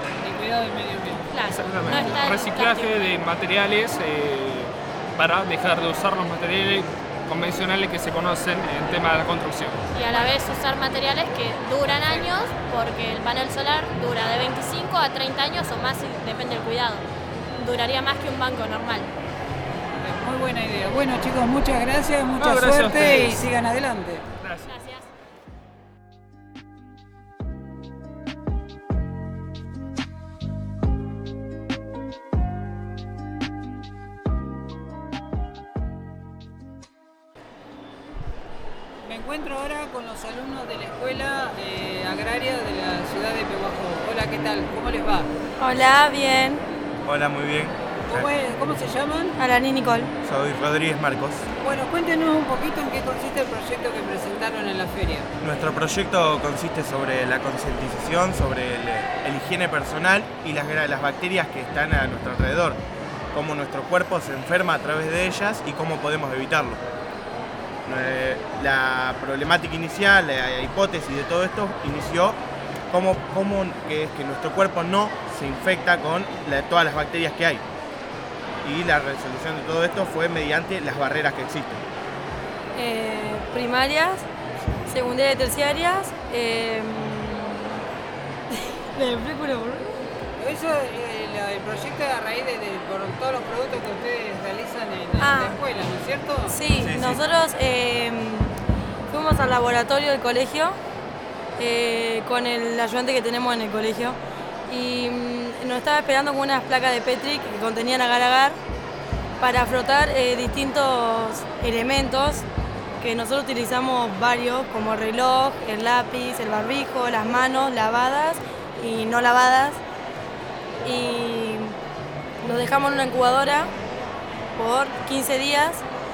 cuidado del medio ambiente. claro, no Exactamente. está el Reciclaje de materiales eh, para dejar de usar los materiales convencionales que se conocen en tema de la construcción. y a la vez usar materiales que duran años, porque el panel solar dura de 25 a 30 años o más, y depende del cuidado. Duraría más que un banco normal. Muy buena idea. Bueno chicos, muchas gracias, mucha gracias a suerte y ustedes. sigan adelante. Gracias. Me encuentro ahora con los alumnos de la Escuela eh, Agraria de la ciudad de Pehuajó. Hola, ¿qué tal? ¿Cómo les va? Hola, bien. Hola, muy bien. ¿Cómo, es- cómo se llaman? Alani Nicole. Soy Rodríguez Marcos. Bueno, cuéntenos un poquito en qué consiste el proyecto que presentaron en la feria. Nuestro proyecto consiste sobre la concientización, sobre el, el higiene personal y las, gra- las bacterias que están a nuestro alrededor, cómo nuestro cuerpo se enferma a través de ellas y cómo podemos evitarlo. Eh, La problemática inicial, la hipótesis de todo esto inició cómo, cómo que es que nuestro cuerpo no se infecta con la- todas las bacterias que hay. Y la resolución de todo esto fue mediante las barreras que existen. Eh, primarias, secundarias y terciarias. Eh, me explico una por- Eso, eh, la- el proyecto es a raíz de, de- por todos los productos que ustedes realizan en, en Ah. la escuela, ¿no es cierto? Sí, nosotros eh, fuimos al laboratorio del colegio eh, con el ayudante que tenemos en el colegio y mm, nos estaba esperando con unas placas de Petri que contenían agar-agar para frotar eh, distintos elementos que nosotros utilizamos varios, como el reloj, el lápiz, el barbijo, las manos lavadas y no lavadas. Y los dejamos en una incubadora por 15 días.